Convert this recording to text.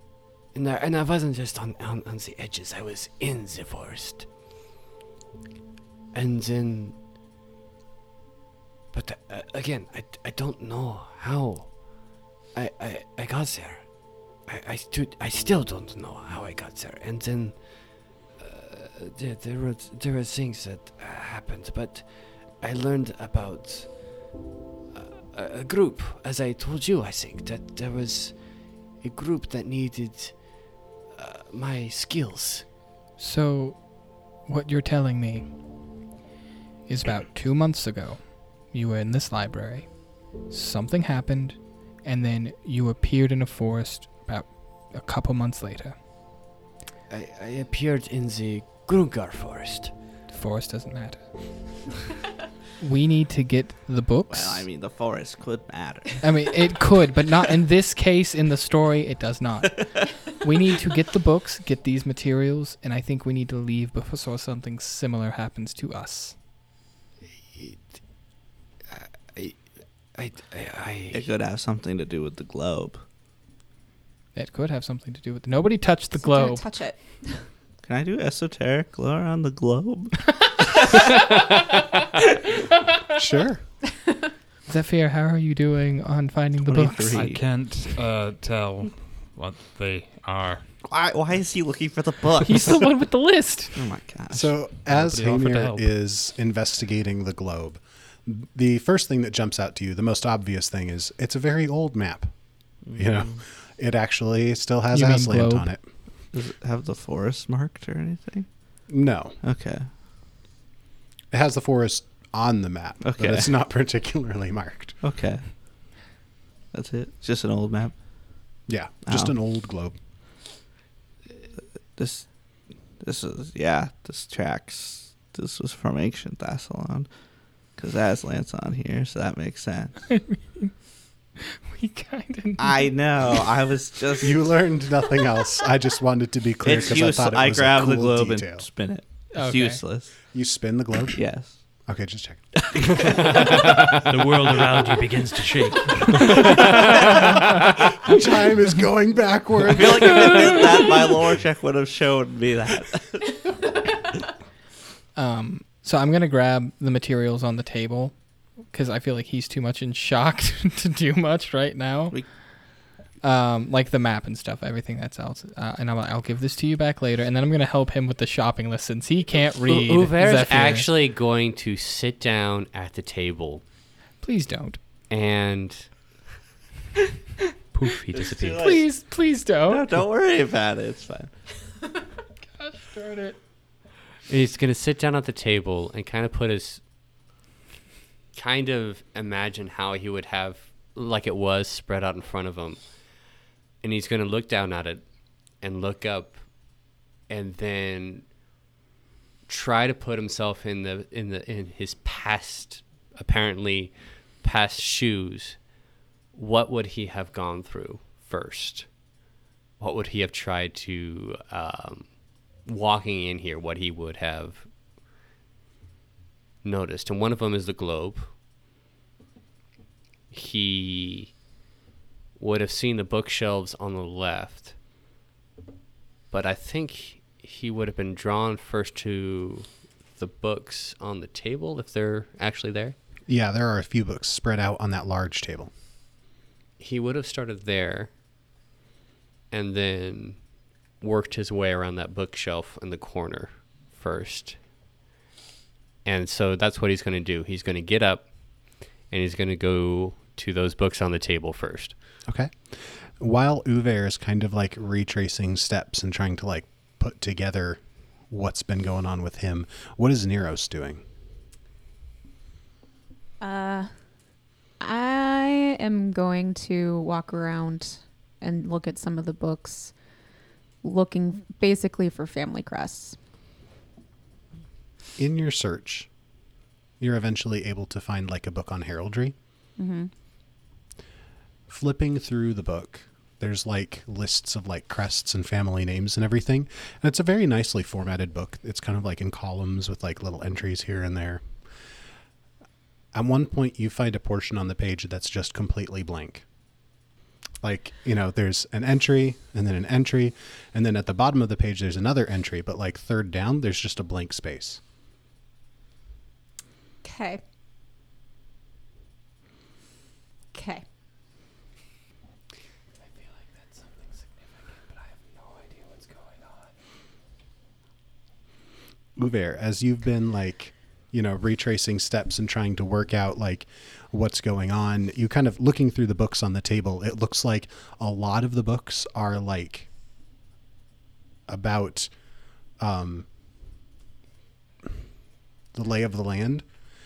And I, and I wasn't just on, on, on the edges, I was in the forest. And then. But uh, again, I, I don't know how I, I, I got there. I, I, stu- I still don't know how I got there. And then. Uh, there, there, were, there were things that uh, happened, but I learned about uh, a, a group, as I told you, I think, that there was a group that needed uh, my skills. So, what you're telling me is about two months ago, you were in this library, something happened, and then you appeared in a forest about a couple months later. I, I appeared in the Grungar forest. The forest doesn't matter. we need to get the books. Well, I mean, the forest could matter. I mean, it could, but not in this case. In the story, it does not. We need to get the books, get these materials, and I think we need to leave before something similar happens to us. I, I, I, It could have something to do with the globe. That could have something to do with. Nobody touched the globe. Touch it. Can I do esoteric lore on the globe? Sure. Zephyr, how are you doing on finding the books? 23. I can't uh, tell what they are. Why, why is he looking for the book? He's the one with the list. oh my gosh. So as Nobody offered to Hamir help. is investigating the globe, the first thing that jumps out to you, the most obvious thing, is it's a very old map. You know, it actually still has You mean Aslant globe? on it. Does it have the forest marked or anything? No, Okay. it has the forest on the map, Okay. but it's not particularly marked. Okay. That's it. It's just an old map. Yeah, just Oh. an old globe. This, this is yeah. This tracks. This was from ancient Thessalon, because that's Lance on here, so that makes sense. We kind of. I know. I was just You learned nothing else. I just wanted to be clear It's because I useless. thought it I was grab a cool the globe detail. and spin it. It's Okay. useless. You spin the globe. Yes. Okay, just check. The world around you begins to shake. Time is going backward. I feel like if it did that, my lore check would have shown me that. Um, so I'm gonna grab the materials on the table because I feel like he's too much in shock to do much right now. We- Um, like the map and stuff, everything that's else. Uh, and I'm, I'll give this to you back later, and then I'm gonna help him with the shopping list since he can't read. Uver's Zephyr. actually going to sit down at the table please don't, and Poof, he disappeared. please, please No, don't. don't worry about it. It's fine. Darn it. he's going to sit down at the table and kind of put his kind of imagine how he would have like it was spread out in front of him. And he's going to look down at it and look up and then try to put himself in the in the in his past apparently past shoes. What would he have gone through first? What would he have tried to um, walking in here what he would have noticed. And one of them is the globe. He would have seen the bookshelves on the left, but I think he would have been drawn first to the books on the table if they're actually there. yeah, there are a few books spread out on that large table. He would have started there and then worked his way around that bookshelf in the corner first. And so that's what he's going to do. He's going to get up and he's going to go to those books on the table first. Okay. While Uver is kind of like retracing steps and trying to like put together what's been going on with him, what is Neros doing? Uh, I am going to walk around and look at some of the books, looking basically for family crests. In your search, you're eventually able to find like a book on heraldry. Mm-hmm. Flipping through the book, there's like lists of like crests and family names and everything. And it's a very nicely formatted book. It's kind of like in columns with like little entries here and there. At one point, you find a portion on the page that's just completely blank. Like, you know, there's an entry and then an entry, and then at the bottom of the page, there's another entry, but like third down, there's just a blank space. Okay. Okay. Uver, as you've been like, you know, retracing steps and trying to work out like what's going on, you kind of looking through the books on the table, it looks like a lot of the books are like about um the lay of the land.